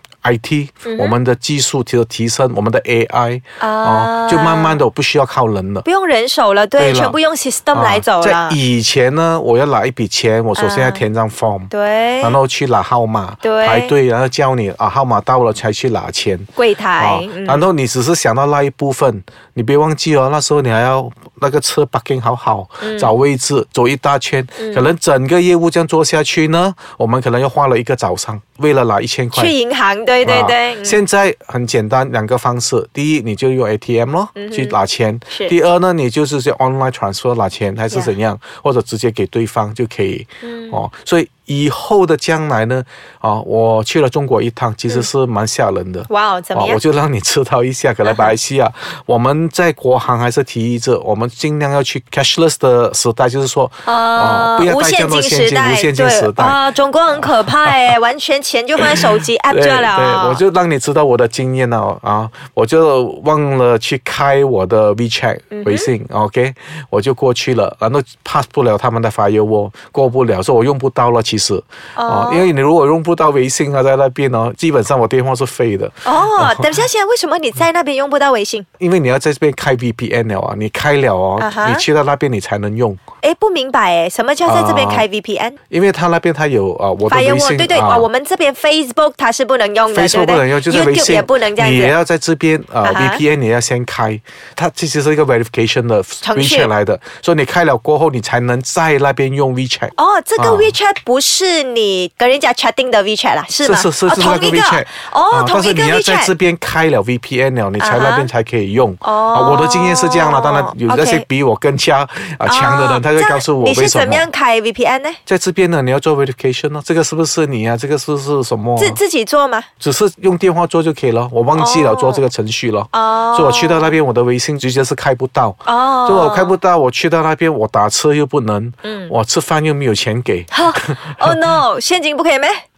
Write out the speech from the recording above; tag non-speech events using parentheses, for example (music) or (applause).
IT，、我嗯们的技术提提升，我们的 AI 啊就慢慢的不需要靠人了。不用人手了，对对，了啊全部用 system 来走在了。以前呢，我要拿一笔钱，我首先要啊填张 form，、对，然后去拿号码，对排队，然后叫你啊号码到了才去拿钱。柜啊台，嗯，然后你只是想到那一部分，你别忘记哦，那时候你还要那个车 parking 好好，嗯找位置，走一大圈，可能整个业务这样做下去呢，我们可能又花了一个早上，为了拿一千块去。银行，对对对，啊嗯现在很简单，两个方式。第一，你就用 ATM 咯，去拿钱嗯是；第二呢，你就是去 online transfer 拿钱，还是 Yeah 嗯怎样或者直接给对方就可以。哦，所以以后的将来呢，啊，我去了中国一趟，嗯其实是蛮吓人的。哇哦，怎么哦，我样？就让你知道一下，可能马来 (laughs) 西亚，我们在国行还是提议着，我们尽量要去 cashless 的时代，就是说，哦呃不要无带这现么多金现时金，代，无现金时对代。啊，中国很可怕 (laughs) 哎，完全钱就放在手机 app 对这对，了。我就让你知道我的经验了啊！我就忘了去开我的 WeChat 嗯微信、o k 我就过去了，然后 pass 不了他们的 firewall，过不了，说我用不到了，其实哦啊，因为你如果用不到微信啊，在那边哦，基本上我电话是废的。哦，等一下，现在为什么你在那边用不到微信？因为你要在这边开 VPN 了啊，你开了哦啊哈你去到那边你才能用，哎，不明白哎，什么叫在这边开 VPN？因为他那边他有啊、呃啊我的发言微我信对对啊。啊，我们这边 Facebook 它是不能用的，对 Facebook 不不对？能用，就是微 YouTube 信也不能这样你也子。要在这边呃、啊哈 VPN 你要先开，它其实是一个 verification 的程序 WeChat 来的，所以你开了过后，你才能在那边用 WeChat。哦，这个啊 WeChat 不是你跟人家 chatting 的 WeChat 啦，是是吗？是是哦是那同个一个 WeChat，哦啊，同一个但是你要在这 WeChat。边开了 VPN 了，你才啊哈那边才可以用。哦啊我的经验是这样了，当然有那些 OK 比我更加啊强的哦人，他会这样告诉我你为是什怎么么。样开 VPN 呢？在这边呢，你要做 verification 哦，这个是不是你啊？这个是不是什么啊？自自己做吗？只是用电话做就可以了，我忘记了哦做这个程序了。哦所以我去到那边，我的微信直接是开不到。哦，所以我开不到，我去到那边，我打车又不能，嗯我吃饭又没有钱给，哈。哦 (laughs) no，现金不可以咩？